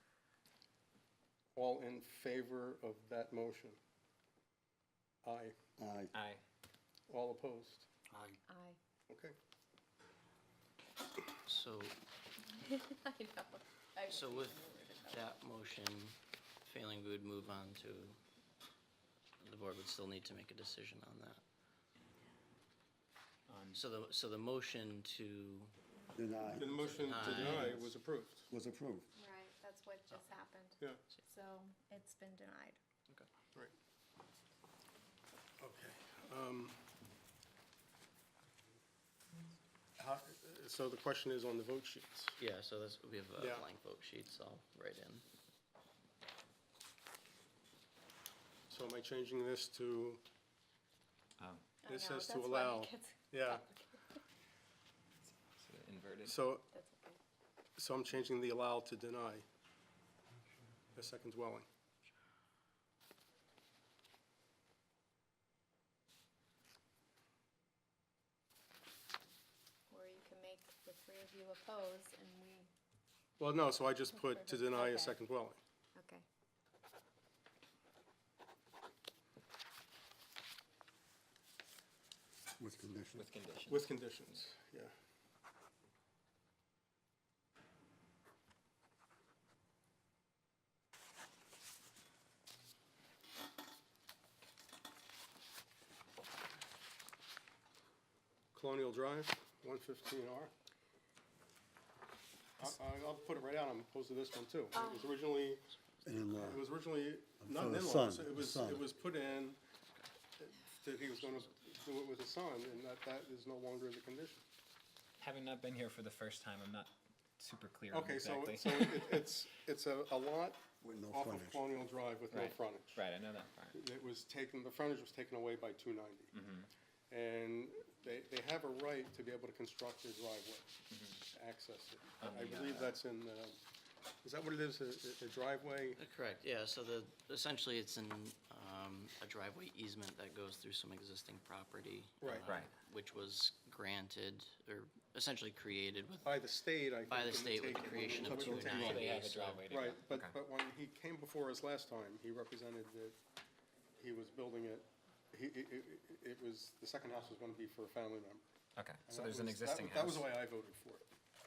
All in favor of that motion? Aye. Aye. Aye. All opposed? Aye. Okay. So, I know. I so with that motion failing, we would move on to, the board would still need to make a decision on that. On- So the, so the motion to, Deny. The motion to deny was approved. Was approved. Right, that's what just happened. Yeah. So it's been denied. Right. Okay. um, how- So the question is on the vote sheets. yeah, so this, we have Yeah. a blank vote sheet, so I'll write in. So am I changing this to, Oh, I This know, says to that's why it allow. gets yeah, complicated. so inverted. so, That's okay. so I'm changing the allow to deny a second dwelling. Or you can make the three of you oppose and we. Well, no, so I just put to deny a second dwelling. Okay. With condition. With conditions. With conditions, yeah. Colonial Drive, one fifteen R. I, I- I'll put it right out, I'm opposed to this one too. It was originally, An in-law. it was originally, not For an the in-law, son, it the was, son. it was put in that he was gonna do it with his son, and that, that is no longer the condition. Having not been here for the first time, I'm not super clear on Okay, so, exactly. so it- it's, it's a, a lot With no off of frontage. Colonial Drive with no Right. frontage. right, I know that part. It was taken, the frontage was taken away by two ninety. Mm-hmm. And they, they have a right to be able to construct their driveway, Mm-hmm. to access it. Oh, On I the, believe uh, that's in, uh, is that what it is, a- a a driveway? Uh, Correct, yeah, so the, essentially, it's in um, a driveway easement that goes through some existing property. Right. uh, Right. Which was granted, or essentially created with, By the state, I think. by the when they state take with the it, when creation they of take it. 290. Well, they have a so- driveway to go. Right, but, Okay. but when he came before us last time, he represented that he was building it, he, it, it, it was, the second house was gonna be for a family member. Okay, And so that there's an was- that existing was- That house. was the way I voted for it.